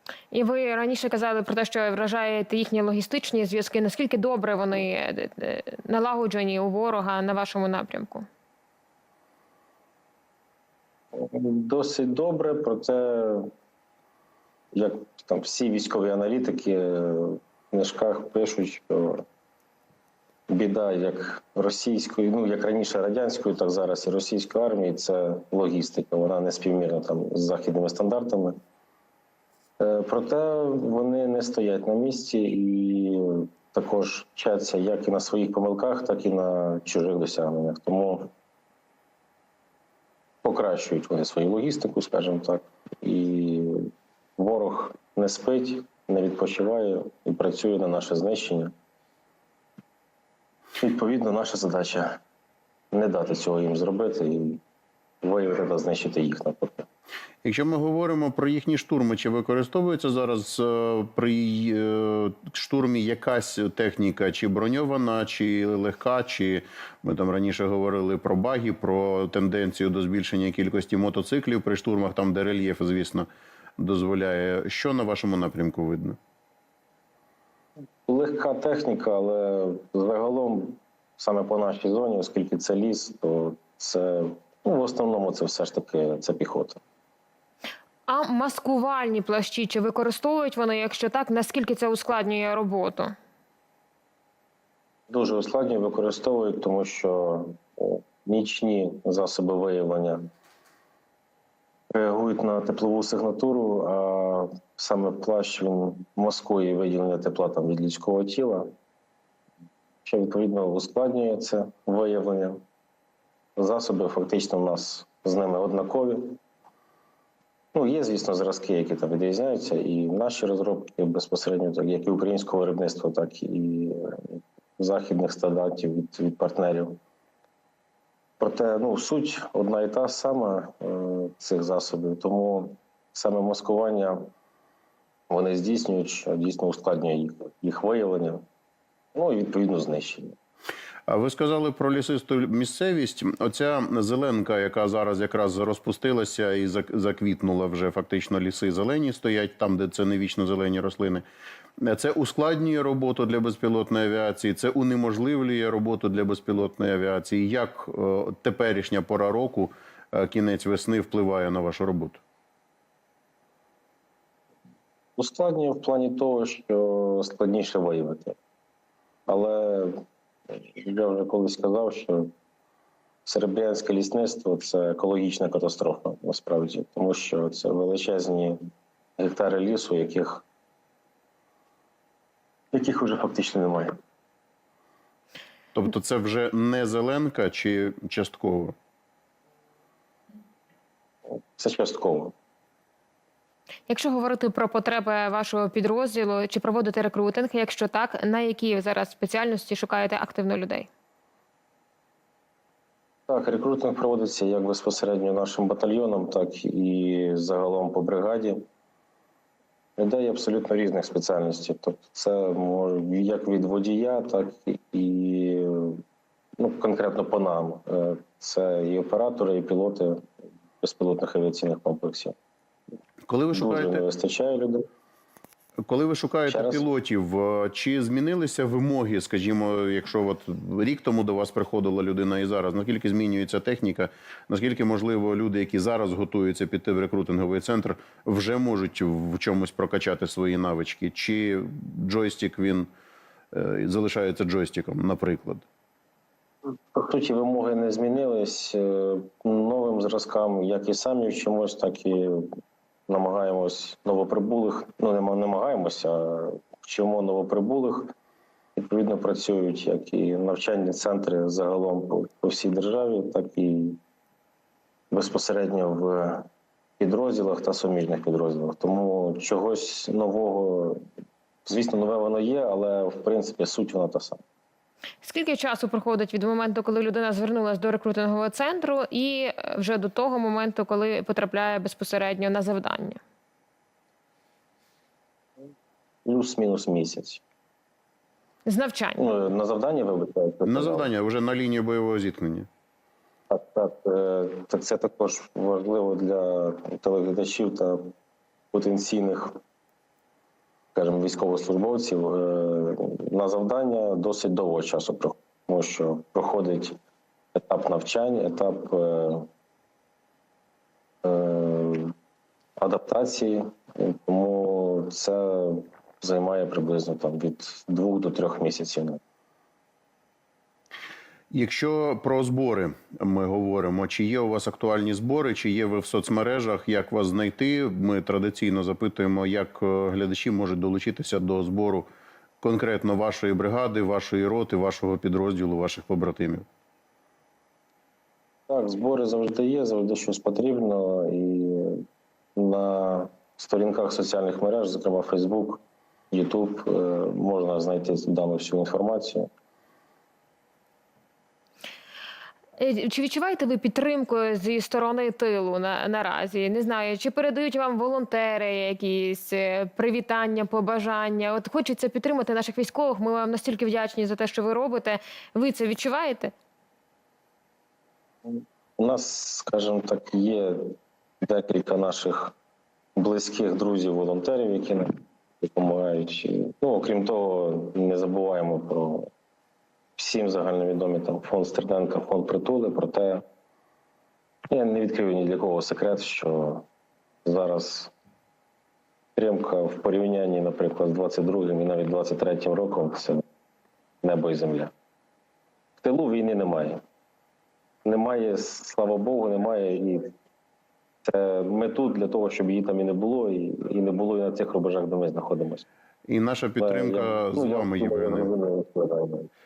І ви раніше казали про те, що вражаєте їхні логістичні зв'язки. Наскільки добре вони налагоджені у ворога на вашому напрямку? Досить добре, проте, як там всі військові аналітики в книжках пишуть, що біда як російської, ну як раніше радянської, так зараз і російської армії це логістика. Вона не співмірна там з західними стандартами. Е, Проте вони не стоять на місці і також вчаться як і на своїх помилках, так і на чужих досягненнях. Тому покращують вони свою логістику, скажімо так, і ворог не спить, не відпочиває і працює на наше знищення. Відповідно, наша задача не дати цього їм зробити і виявити та знищити їх навпаки. Якщо ми говоримо про їхні штурми, чи використовується зараз е, при е, штурмі якась техніка, чи броньована, чи легка, чи ми там раніше говорили про баги, про тенденцію до збільшення кількості мотоциклів при штурмах, там де рельєф, звісно, дозволяє. Що на вашому напрямку видно? Легка техніка, але загалом саме по нашій зоні, оскільки це ліс, то це ну, в основному це все ж таки це піхота. А маскувальні плащі чи використовують вони? Якщо так, наскільки це ускладнює роботу? Дуже ускладнює використовують, тому що нічні засоби виявлення реагують на теплову сигнатуру, а саме плащ він маскує виділення тепла там від людського тіла, що відповідно ускладнює це виявлення. Засоби фактично в нас з ними однакові. Ну, є, звісно, зразки, які там відрізняються, і наші розробки безпосередньо, як і українського виробництва, так і е, західних стандартів від, від партнерів. Проте ну, суть одна і та сама е, цих засобів, тому саме маскування вони здійснюють, дійсно ускладнює їх, їх виявлення, ну і відповідно знищення. Ви сказали про лісисту місцевість. Оця зеленка, яка зараз якраз розпустилася і зак- заквітнула вже фактично ліси зелені стоять там, де це не вічно зелені рослини. Це ускладнює роботу для безпілотної авіації, це унеможливлює роботу для безпілотної авіації. Як теперішня пора року, е, кінець весни, впливає на вашу роботу? Ускладнює в плані того, що складніше виявити. Але я вже колись сказав, що серебрянське лісництво це екологічна катастрофа насправді, тому що це величезні гектари лісу, яких, яких вже фактично немає. Тобто, це вже не зеленка чи частково? Це частково. Якщо говорити про потреби вашого підрозділу, чи проводите рекрутинг? Якщо так, на які зараз спеціальності шукаєте активно людей? Так, рекрутинг проводиться як безпосередньо нашим батальйоном, так і загалом по бригаді. Людей абсолютно різних спеціальностей. Тобто, це як від водія, так і ну, конкретно по нам. Е, Це і оператори, і пілоти безпілотних авіаційних комплексів. Коли ви Дуже шукаєте вистачає людей. Коли ви шукаєте пілотів, е, чи змінилися вимоги, скажімо, якщо от рік тому до вас приходила людина і зараз, наскільки змінюється техніка, наскільки можливо люди, які зараз готуються піти в рекрутинговий центр, вже можуть в чомусь прокачати свої навички, чи джойстик він е, залишається джойстиком, наприклад? По суті, вимоги не змінились. Е, Новим зразкам, як і самі вчимось, так і намагаємось новоприбулих. Ну не намагаємося, вчимо новоприбулих. Відповідно, працюють як і навчальні центри загалом по, всій державі, так і безпосередньо в підрозділах та суміжних підрозділах. Тому чогось нового, звісно, нове воно є, але в принципі суть вона та сама. Скільки часу проходить від моменту, коли людина звернулася до рекрутингового центру, і е, вже до того моменту, коли потрапляє безпосередньо на завдання? Плюс-мінус місяць. З навчання. Ну, на завдання ви вибачаєте? На завдання вже на лінії бойового зіткнення. Так, так, е, так це також важливо для телеглядачів та потенційних, скажімо, військовослужбовців. Е, На завдання досить довго часу тому що проходить етап навчань, етап е, е, адаптації, тому це займає приблизно там від двох до трьох місяців. Якщо про збори ми говоримо, чи є у вас актуальні збори, чи є ви в соцмережах, як вас знайти? Ми традиційно запитуємо, як е, глядачі можуть долучитися до збору конкретно вашої бригади, вашої роти, вашого підрозділу, ваших побратимів. Так, збори завжди є, завжди щось потрібно. І на сторінках соціальних мереж, зокрема YouTube, е, можна знайти дану всю інформацію. Чи відчуваєте ви підтримку зі сторони тилу на, наразі? Не знаю, чи передають вам волонтери якісь е, привітання, побажання? От хочеться підтримати наших військових. Ми вам настільки вдячні за те, що ви робите. Ви це відчуваєте? У нас, скажімо так, є декілька наших близьких друзів, волонтерів, які нам допомагають. Ну, окрім того, не забуваємо про всім загальновідомі там фонд Стерненка, фонд притули. Проте я не відкрию ні для кого секрет, що зараз підтримка в порівнянні, наприклад, з 22-м і навіть 23-м роком це небо і земля. В тилу війни немає немає, слава Богу, немає. І це ми тут для того, щоб її там і не було, і, і не було і на цих рубежах, де ми знаходимося. І наша підтримка Я- з ну, вами, Євгене.